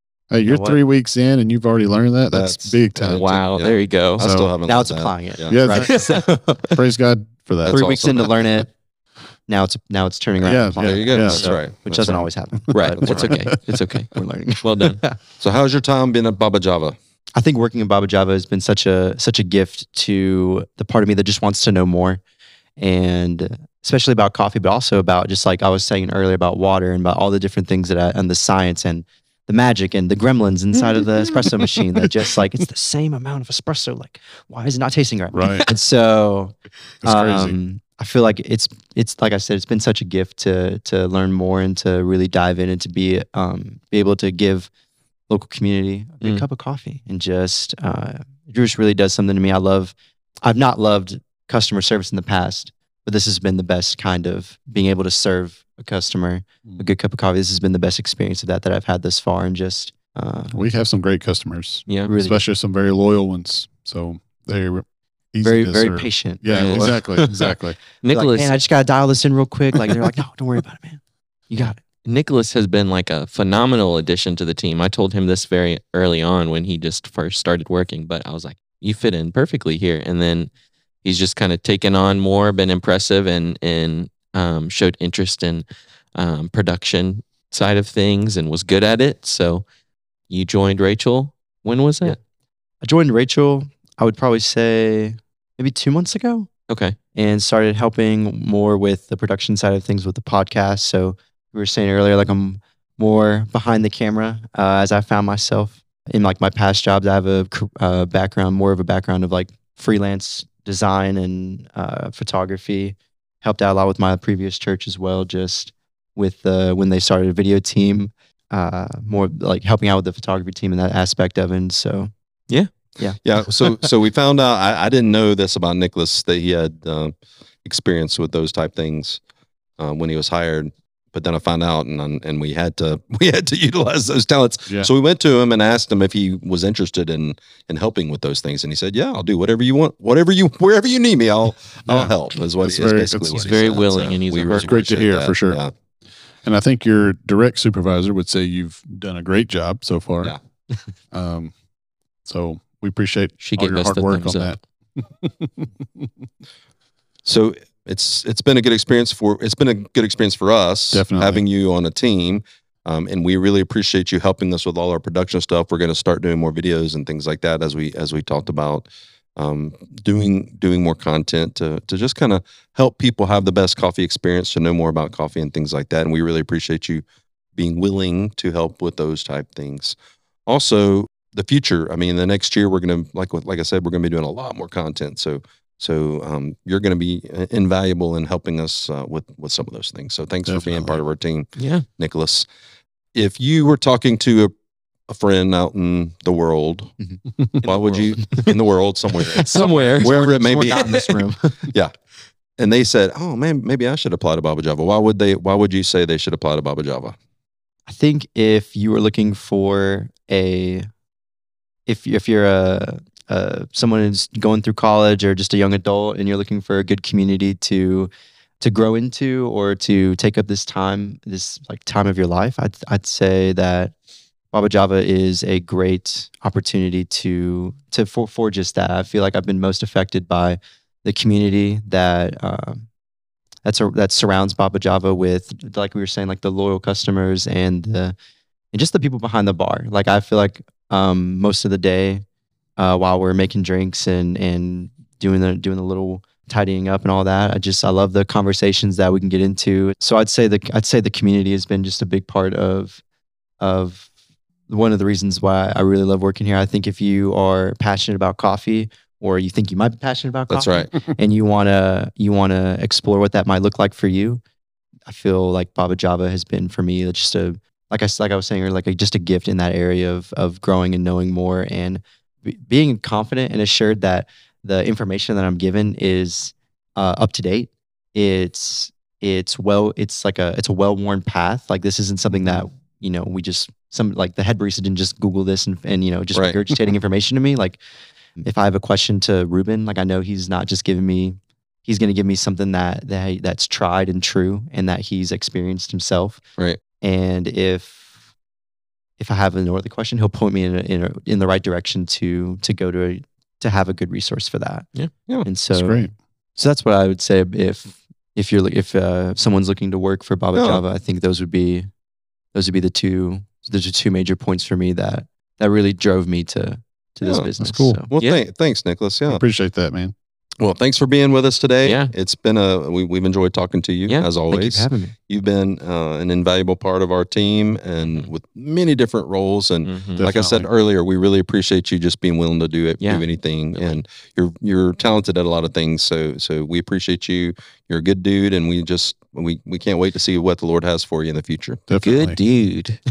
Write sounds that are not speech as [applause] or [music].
hey, you're know what? three weeks in and you've already learned that. That's, That's- big time. Wow. Yeah. There you go. I So still haven't. learned now it's that. [laughs] applying it. Yeah. Yeah. Right. Praise God for that. That's Three weeks awesome. in to learn it, Now it's now it's turning around. Yeah, to plummet, There you go. Yeah. That's So- right. Which That's doesn't right. always happen. Right. It's That's right. okay. It's [laughs] okay. We're learning. Well [laughs] done. So, how's your time been at Baba Java? I think working in Baba Java has been such a such a gift to the part of me that just wants to know more, and especially about coffee, but also about just like I was saying earlier about water and about all the different things that I, and the science and the magic and the gremlins inside of the espresso machine that just like it's the same amount of espresso. Like why is it not tasting right? [laughs] Right. And so It's crazy. um, I feel like it's it's like I said, it's been such a gift to to learn more and to really dive in and to be um be able to give local community a big Mm. cup of coffee and just uh Jewish really does something to me. I love I've not loved customer service in the past, but this has been the best kind of being able to serve a customer a Mm. good cup of coffee. This has been the best experience of that that I've had this far and just uh We have some great customers, Yeah. really especially some very loyal ones. So they're easy very to very serve. patient. Yeah, Yeah. [laughs] exactly, exactly. They're Like, Nicholas man, I just gotta dial this in real quick. Like they're like, no, don't worry about it, man. You got it. Nicholas has been like a phenomenal addition to the team. I told him this very early on when he just first started working, but I was like, "You fit in perfectly here." And then he's just kind of taken on more, been impressive, and and um, showed interest in um, production side of things, and was good at it. So you joined Rachel. When was Yeah. that? I joined Rachel, I would probably say maybe two months ago, Okay. and started helping more with the production side of things with the podcast. So we were saying earlier, like I'm more behind the camera uh, as I found myself in like my past jobs. I have a cr- uh, background, more of a background of like freelance design and uh, photography. Helped out a lot with my previous church as well, just with uh, when they started a video team, uh, more like helping out with the photography team and that aspect of it. And so Yeah. So, so we found out. I, I didn't know this about Nicholas that he had uh, experience with those type things uh, when he was hired. But then I found out, and and we had to [laughs] we had to utilize those talents. Yeah. So we went to him and asked him if he was interested in in helping with those things, and he said, "Yeah, I'll do whatever you want, whatever you wherever you need me, I'll I'll Yeah. help." Is what That's he is very- basically. that's- what He's he very said. willing and he's a really That's great to appreciate hear, for sure. Yeah. And I think your direct supervisor would say you've done a great job so far. Yeah. um, so we appreciate She all gave your us hard the work on thumbs up. that. [laughs] So it's it's been a good experience for it's been a good experience for us Definitely. having you on a team, um, and we really appreciate you helping us with all our production stuff. We're going to start doing more videos and things like that as we as we talked about um, doing doing more content to to just kind of help people have the best coffee experience to know more about coffee and things like that. And we really appreciate you being willing to help with those type things. Also, the future. I mean, the next year we're going to like like I said, we're going to be doing a lot more content. So so um, you're going to be uh, invaluable in helping us uh, with with some of those things. So thanks for being Definitely. part of our team, Yeah. Nicholas. If you were talking to a, a friend out in the world, [laughs] why would you Mm-hmm. in the world [laughs] somewhere, [laughs] Somewhere. wherever it may We're be, not in this room. and they said, "Oh man, maybe I should apply to Baba Java." Why would they? Why would you say they should apply to Baba Java? [laughs] I think if you are looking for a, if if you're a, a someone who's going through college or just a young adult and you're looking for a good community to to grow into or to take up this time this like time of your life, I'd I'd say that Baba Java is a great opportunity to to for, for just that. I feel like I've been most affected by the community that um, that's a, that surrounds Baba Java with, like we were saying, like the loyal customers and the and just the people behind the bar. Like I feel like um, most of the day uh, while we're making drinks and and doing the doing the little tidying up and all that, I just I love the conversations that we can get into. So I'd say the I'd say the community has been just a big part of of one of the reasons why I really love working here. I think if you are passionate about coffee or you think you might be passionate about That's coffee, right. and you want to you want to explore what that might look like for you i feel like baba java has been for me just a like i s- like i was saying earlier like a, just a gift in that area of of growing and knowing more and be- being confident and assured that the information that i'm given is uh, up to date it's it's well it's like a it's a well-worn path like this isn't something that you know we just some like the head barista didn't just google this and and you know just Right. regurgitating information to me like if i have a question to ruben like i know he's not just giving me he's going to give me something that that that's tried and true and that he's experienced himself Right. and if if i have another question he'll point me in a, in, a, in the right direction to to go to a, to have a good resource for that Yeah. Yeah. and so That's great. so that's what I would say if if you're look- if uh, someone's looking to work for Baba Yeah. Java, I think those would be those would be the two those are two major points for me that that really drove me to to this Yeah, that's business. cool. So, Well, Yeah. thank thanks, Nicholas. Yeah. Appreciate that, man. Well, thanks for being with us today. Yeah. It's been a we, we've enjoyed talking to you Yeah. as thank you always. for having me. You've been uh, an invaluable part of our team and Mhm. with many different roles and Mhm. like I said Definitely. earlier, we really appreciate you just being willing to do it, Yeah. do anything, Really. and you're you're talented at a lot of things. So so we appreciate you. You're a good dude, and we just we we can't wait to see what the Lord has for you in the future. Definitely. Good dude.